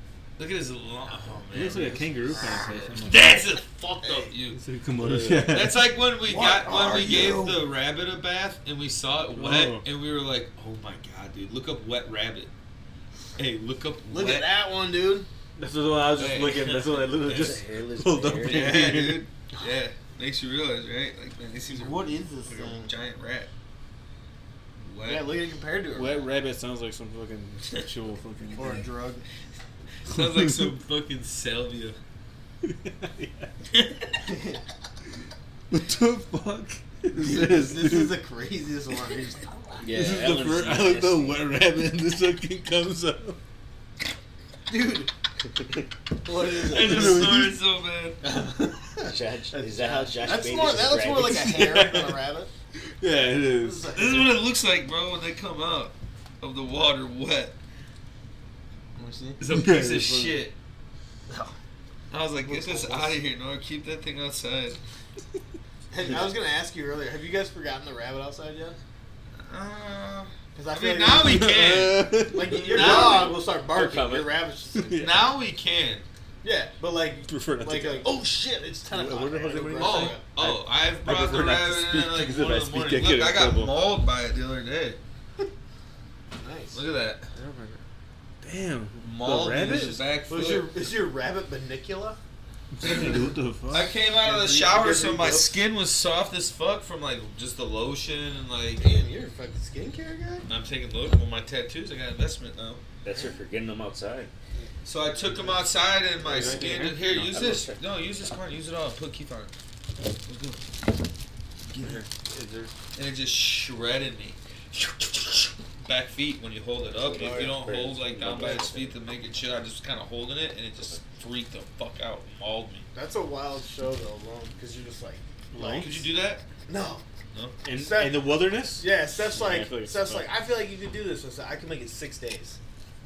Look at his long. Oh It looks like a man. kangaroo kind of fish. That's a fucked up you. It's like a Komodo. Yeah. That's like when we What got when are we you? gave the rabbit a bath and we saw it wet Oh. and we were like, oh my god, dude, look up wet rabbit. Hey, look up Look wet. at that one, dude. That's the one I was just Hey. looking. That's the one I literally It's just a hairless pulled up. bear. Yeah, dude. Yeah, makes you realize, right? Like, man, this is a- What is this like thing? a giant rat. Wet. Yeah, look at it compared to a Wet rabbit sounds like some fucking sexual fucking. or a drug. Sounds like some fucking salvia. What the fuck is This, is the craziest one. He's- Yeah, This is that the one's first. I looked nasty. up wet rabbit and this fucking comes up. Dude, what is I it? just snorted so bad. Josh, is that how Josh That's Bates more. That looks more like a described hair it? than a rabbit. Yeah, it This is is. a This is hair. what it looks like, bro, when they come out of the water wet. Let me see. It's a Yeah, piece of it's funny. shit. Oh. I was like, get this out of here, Nor. Keep that thing outside. Hey, I was gonna ask you earlier. Have you guys forgotten the rabbit outside yet? Uh, Because I I feel mean, like now we can. like your Now- dog will start barking. coming. Your rabbit's just like, Yeah. Now we can. yeah, but like Prefer not to like, go. like oh shit, it's ten I o'clock. wonder if Right, anybody- right, Oh, right. oh, I've brought prefer the not to rabbit in speak at like because if 1 I in the speak, I morning. get Look, in I got trouble. mauled by it the other day. nice. Look at that. Damn. Mauled in rabbit? his back Was your foot. is your rabbit banicula? what the fuck? I came out of the Did you- shower, did so you my go- skin was soft as fuck from like just the lotion and like. Damn, you're a fucking skincare guy. And I'm taking lotion. Well, my tattoos, I got investment now. That's her for getting them outside. So I took them outside and my Is there skin. anything Here, No, use I this. don't No, use this corn. Use it all. Put Keith on it. Let's go. Get her. And it just shredded me. Back feet when you hold it up. If you don't hold like down by his feet to make it chill, I just kind of holding it and it just freaked the fuck out, mauled me. That's a wild show though, alone, because you're just like, Alone? Could you do that? no. In, Seth- in the wilderness? Yeah, Steph's Yeah, I like, feel like it's Steph's fun. like, I feel like you could do this. I said, I can make it six days.